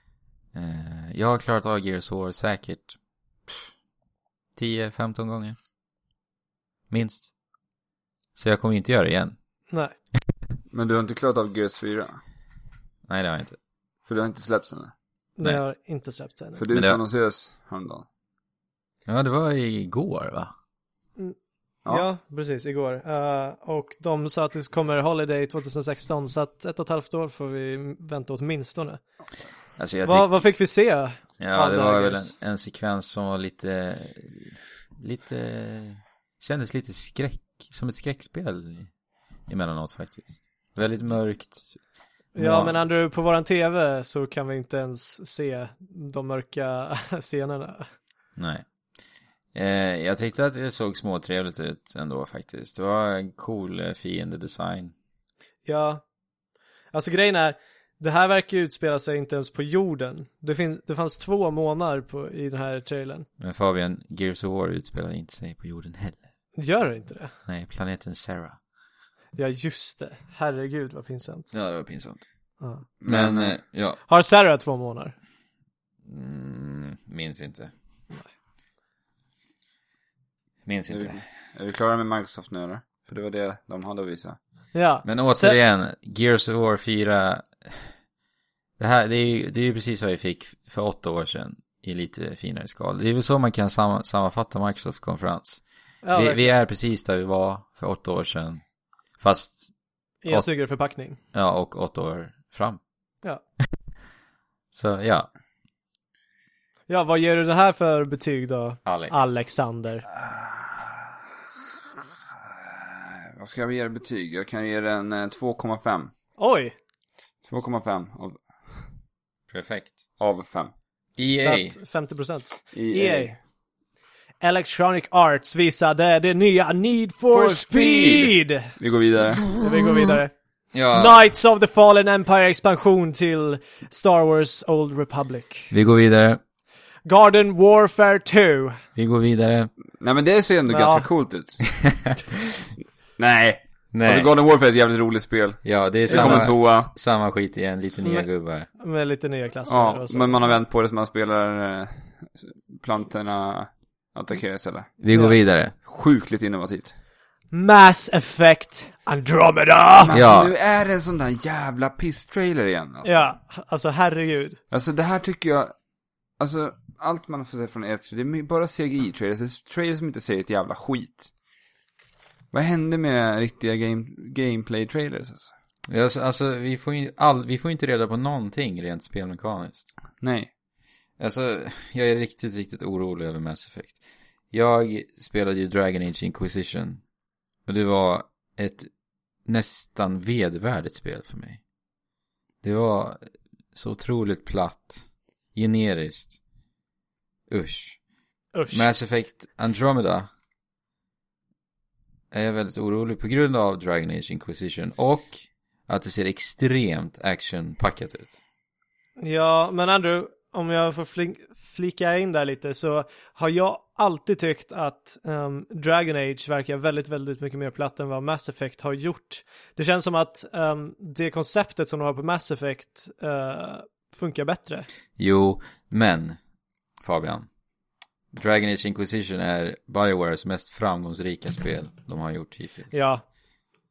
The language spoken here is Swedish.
Eh, Jag har klarat av Gears of War säkert pff, 10-15 gånger. Minst. Så jag kommer inte göra det igen. Nej. Men du har inte klarat av Gears 4? Nej, det har jag inte. För det har inte släppts ännu? Det Nej. har inte släppts ännu. För det Men det- utannonserades häromdagen. Ja, det var igår va? Ja. Ja. precis, igår. Eh, och de sa att det kommer Holiday 2016, så att ett och ett halvt år får vi vänta åtminstone. Alltså jag Vad, vad fick vi se? Ja, det Andra var väl en, Gears. en sekvens som var lite, lite, kändes lite skräck, som ett skräckspel i- emellanåt faktiskt. Väldigt mörkt. Ja, men Andrew, på våran tv så kan vi inte ens se de mörka scenerna. Nej. Eh, jag tyckte att det såg småtrevligt ut ändå faktiskt. Det var en cool eh, fiendedesign. Ja, alltså grejen är, det här verkar ju utspela sig inte ens på jorden. Det, fin- det fanns två månader på, i den här trailern. Men Fabian, Gears of War utspelar inte sig på jorden heller. Gör det inte det? Nej, planeten Sarah. Ja, just det. Herregud, vad pinsamt. Ja, det var pinsamt. Ja. Men, eh, ja. Har Sarah två månader? Mm, minns inte. Minns Är inte. vi, är vi klara med Microsoft nu eller? För det var det de hade att visa. Ja. Men återigen, Gears of War 4. Det här, det är ju, det är ju precis vad vi fick för åtta år sedan i lite finare skal. Det är väl så man kan sam- sammanfatta Microsofts konferens. ja, vi, verkligen. vi är precis där vi var för åtta år sedan. Fast, I en sugerförpackning. ja, och åtta år fram. Ja. Så, ja, Ja, vad ger du det här för betyg då? Alex. Alexander. Vad ska jag ge er betyg? Jag kan ge den eh, 2,5. Oj! 2,5 av, Perfekt. E av 5. EA. Så att 50%. EA. EA. Electronic Arts visade det nya Need for, For Speed! Speed. Vi går vidare. Vi går vidare. Ja. Knights of the Fallen Empire expansion till Star Wars Old Republic. Vi går vidare. Garden Warfare 2. Vi går vidare. Nej men det ser ändå Ja. ganska coolt ut. Nej. Nej. Alltså Golden Warfare är ett jävligt roligt spel. Ja, det är Det kommer en samma, tvåa. samma skit igen, lite nya gubbar. Med lite nya klasser Ja, och så. men man har vänt på det så man spelar eh, plantorna attackerar istället. Vi går vidare. Sjukligt innovativt. Mass Effect Andromeda! Ja. Alltså, nu är det en sån där jävla piss-trailer igen alltså. Ja, alltså herregud. alltså det här tycker jag, alltså allt man har fått se från E3, det är bara CGI-trailers, det är trailers som inte säger ett jävla skit. Vad hände med riktiga game, gameplay-trailers alltså? Ja, Alltså, alltså vi, får ju all, vi får ju inte reda på någonting rent spelmekaniskt. Nej. Alltså, jag är riktigt, riktigt orolig över Mass Effect. Jag spelade ju Dragon Age Inquisition. Och det var ett nästan vedvärdigt spel för mig. Det var så otroligt platt. Generiskt. Usch. Usch. Mass Effect Andromeda är jag väldigt orolig på grund av Dragon Age Inquisition och att det ser extremt actionpackat ut. Ja, men Andrew, om jag får flink- flika in där lite så har jag alltid tyckt att ehm, Dragon Age verkar väldigt, väldigt mycket mer platt än vad Mass Effect har gjort. Det känns som att ehm, det konceptet som de har på Mass Effect eh, funkar bättre. Jo, men Fabian. Dragon Age Inquisition är Biowares mest framgångsrika spel de har gjort hittills. Ja.